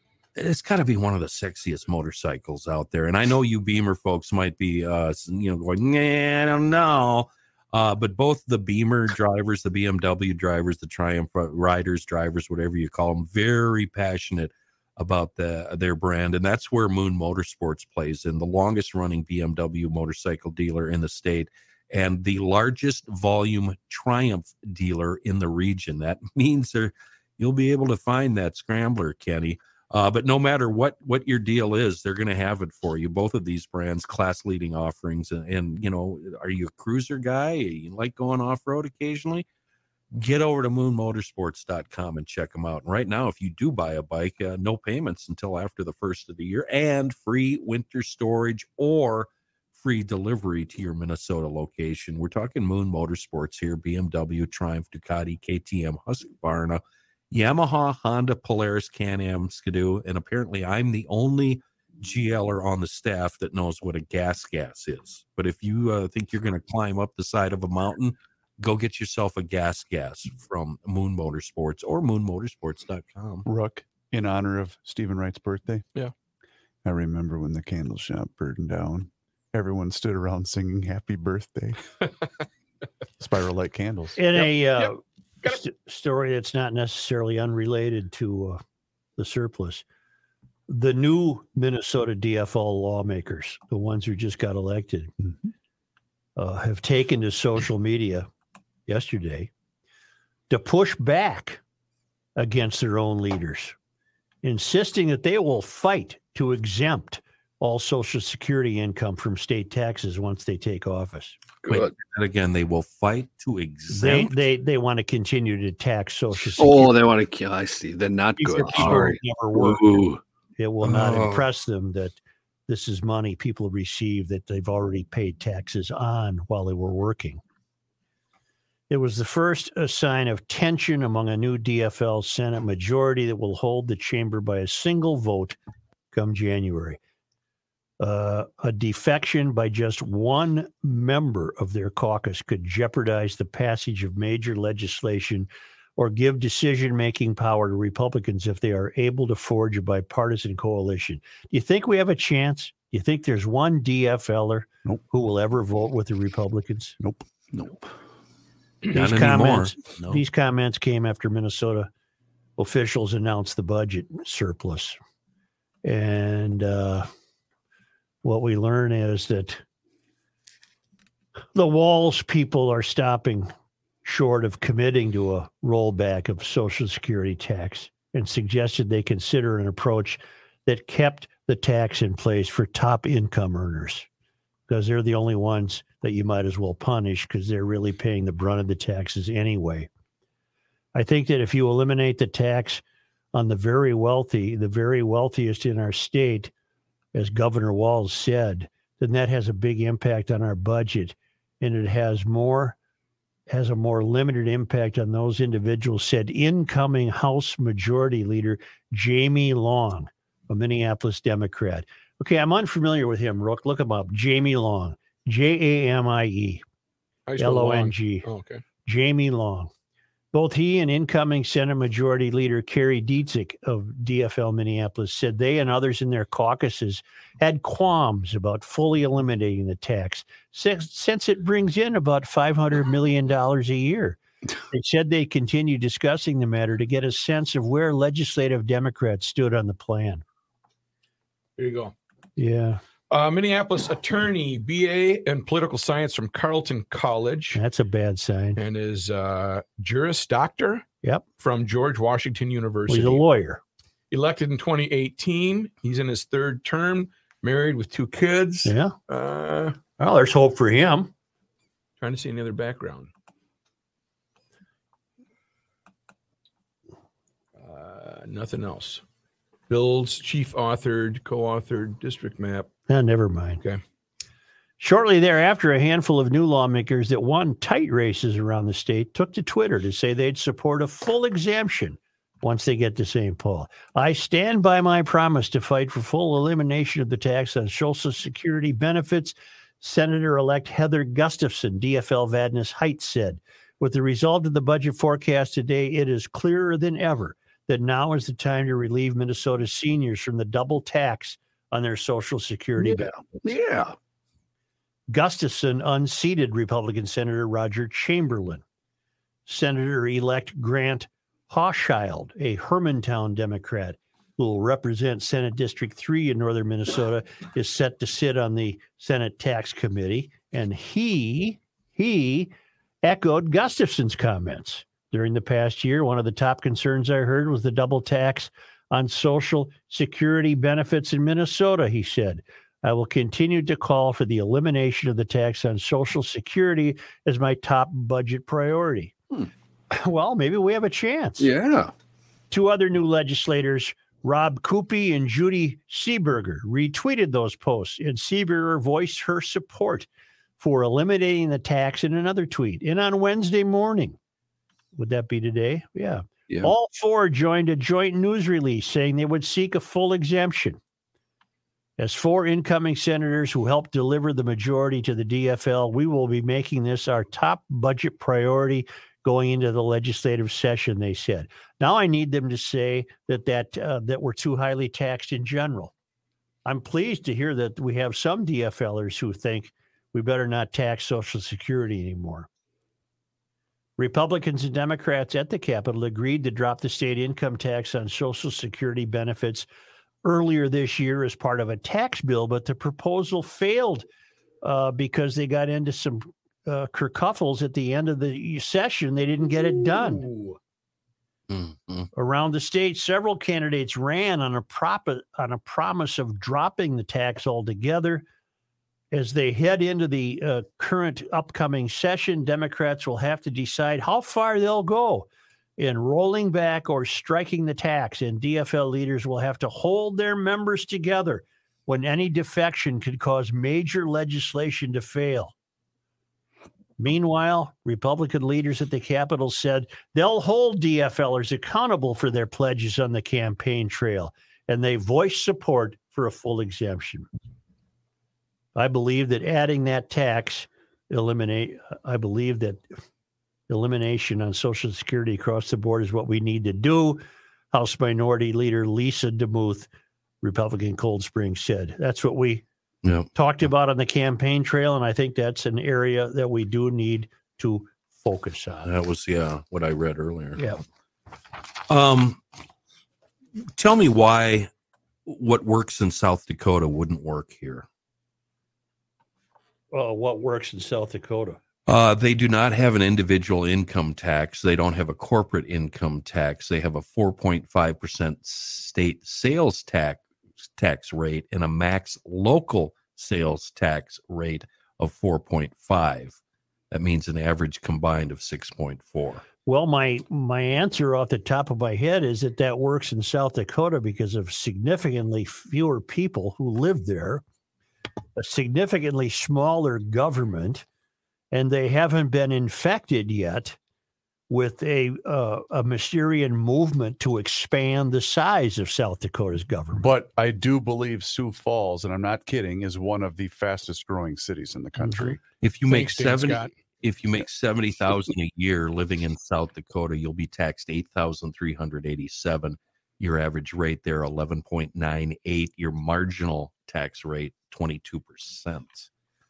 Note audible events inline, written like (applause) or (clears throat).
it's got to be one of the sexiest motorcycles out there. And I know you Beamer folks might be, uh, you know, going, nah, I don't know. Uh, but both the Beamer drivers, the BMW drivers, the Triumph riders, drivers, whatever you call them, very passionate about the, uh, their brand. And that's where Moon Motorsports plays in, the longest running BMW motorcycle dealer in the state and the largest volume Triumph dealer in the region. That (laughs) means they're you'll be able to find that scrambler kenny uh, but no matter what what your deal is they're going to have it for you both of these brands class leading offerings and, and you know are you a cruiser guy you like going off-road occasionally get over to moonmotorsports.com and check them out and right now if you do buy a bike uh, no payments until after the first of the year and free winter storage or free delivery to your minnesota location we're talking moon motorsports here bmw triumph ducati ktm husqvarna Yamaha, Honda, Polaris, Can Am, Skidoo, and apparently I'm the only GLer on the staff that knows what a gas gas is. But if you uh, think you're going to climb up the side of a mountain, go get yourself a gas gas from Moon Motorsports or moonmotorsports.com. Rook in honor of Stephen Wright's birthday. Yeah. I remember when the candle shop burned down. Everyone stood around singing happy (laughs) birthday. Spiral light candles. In a uh, yep. Got it. st- story that's not necessarily unrelated to uh, the surplus, the new Minnesota DFL lawmakers, the ones who just got elected, Mm-hmm. Mhm. uh, have taken to social media yesterday to push back against their own leaders, insisting that they will fight to exempt all Social Security income from state taxes once they take office. Wait. Good. And again, they will fight to They (clears throat) exempt. they, they want to continue to tax Social Security. Oh, they want to kill. I see. Then not These are good. people who Sorry. never worked. Ooh, It will not Oh. impress them that this is money people receive that they've already paid taxes on while they were working. It was the first uh, sign of tension among a new DFL Senate majority that will hold the chamber by a single vote come January. Uh, a defection by just one member of their caucus could jeopardize the passage of major legislation or give decision making power to Republicans if they are able to forge a bipartisan coalition. Do you think we have a chance? Do you think there's one DFLer Nope. er who will ever vote with the Republicans? nope. Not These anymore. comments, No. these comments came after Minnesota officials announced the budget surplus. And uh, what we learn is that the walls people are stopping short of committing to a rollback of Social Security tax and suggested they consider an approach that kept the tax in place for top income earners because they're the only ones that you might as well punish because they're really paying the brunt of the taxes anyway. I think that if you eliminate the tax on the very wealthy, the very wealthiest in our state, as Governor Walls said, then that has a big impact on our budget and it has more has a more limited impact on those individuals said incoming house majority leader Jamie Long, a Minneapolis Democrat. Okay, I'm unfamiliar with him, Rook. Look him up. Jamie Long. J A M I E I spelled L O long. N G. Oh, okay. Jamie Long. Both he and incoming Senate Majority Leader Kerry Dietzick of DFL Minneapolis said they and others in their caucuses had qualms about fully eliminating the tax since, since it brings in about $500 million a year. They said they continue discussing the matter to get a sense of where legislative Democrats stood on the plan. There you go. Yeah, Uh, Minneapolis attorney, BA in political science from Carleton College, that's a bad sign. and is uh, Juris Doctor. Yep. From George Washington Well, University. he's a lawyer. Elected in 2018. He's in his third term, married with two kids. Yeah. Uh, Well, there's hope for him. trying to see any other background. Uh, nothing else. Bill's chief authored, co authored district map. Ah, never mind. Okay. Shortly thereafter, a handful of new lawmakers that won tight races around the state took to Twitter to say they'd support a full exemption once they get to St. Paul. I stand by my promise to fight for full elimination of the tax on Social Security benefits, Senator elect Heather Gustafson, DFL Vadnais Heights, said. With the result of the budget forecast today, it is clearer than ever that now is the time to relieve Minnesota's seniors from the double tax on their Social Security Yeah. Yeah. Gustafson unseated Republican Senator Roger Chamberlain. Senator elect Grant Hawshild, a Hermantown Democrat who will represent Senate District 3 in northern Minnesota, is set to sit on the Senate Tax Committee. And he, he echoed Gustafson's comments. During the past year, one of the top concerns I heard was the double tax on Social Security benefits in Minnesota, he said. I will continue to call for the elimination of the tax on Social Security as my top budget priority. Hmm. Well, maybe we have a chance. Yeah. Two other new legislators, Rob Coopy and Judy Seeberger, retweeted those posts, and Seeberger voiced her support for eliminating the tax in another tweet. And on Wednesday morning, would that be today? Yeah. Yeah. All four joined a joint news release saying they would seek a full exemption. As four incoming senators who helped deliver the majority to the DFL, we will be making this our top budget priority going into the legislative session, they said. Now I need them to say that that uh, that we're too highly taxed in general. I'm pleased to hear that we have some DFLers who think we better not tax Social Security anymore. Republicans and Democrats at the Capitol agreed to drop the state income tax on Social Security benefits earlier this year as part of a tax bill, but the proposal failed uh, because they got into some uh, kerfuffles at the end of the session. They didn't get it done. Around the state, several candidates ran on a prop- on a promise of dropping the tax altogether. As they head into the uh, current upcoming session, Democrats will have to decide how far they'll go in rolling back or striking the tax, and DFL leaders will have to hold their members together when any defection could cause major legislation to fail. Meanwhile, Republican leaders at the Capitol said They'll hold DFLers accountable for their pledges on the campaign trail, and they voiced support for a full exemption. I believe that adding that tax eliminate I believe that elimination on social security across the board is what we need to do, House Minority Leader Lisa DeMuth, Republican Cold Springs said. That's what we Yep. talked about on the campaign trail, and I think that's an area that we do need to focus on. That was yeah what I read earlier. Yeah. Um, tell me why what works in South Dakota wouldn't work here. uh, what works in South Dakota. Uh, they do not have an individual income tax. They don't have a corporate income tax. They have a 4.5% state sales tax tax rate and a max local sales tax rate of 4.5. That means an average combined of 6.4. Well, my my answer off the top of my head is that that works in South Dakota because of significantly fewer people who live there, a significantly smaller government, and they haven't been infected yet with a uh, a Mysterian movement to expand the size of South Dakota's government. But I do believe Sioux Falls, and I'm not kidding, is one of the fastest growing cities in the Mm-hmm. country. If you make Thanks, Dan 70 Scott. if you (laughs) make 70,000 a year living in South Dakota, you'll be taxed 8,387. Your average rate there 11.98, your marginal tax rate 22%.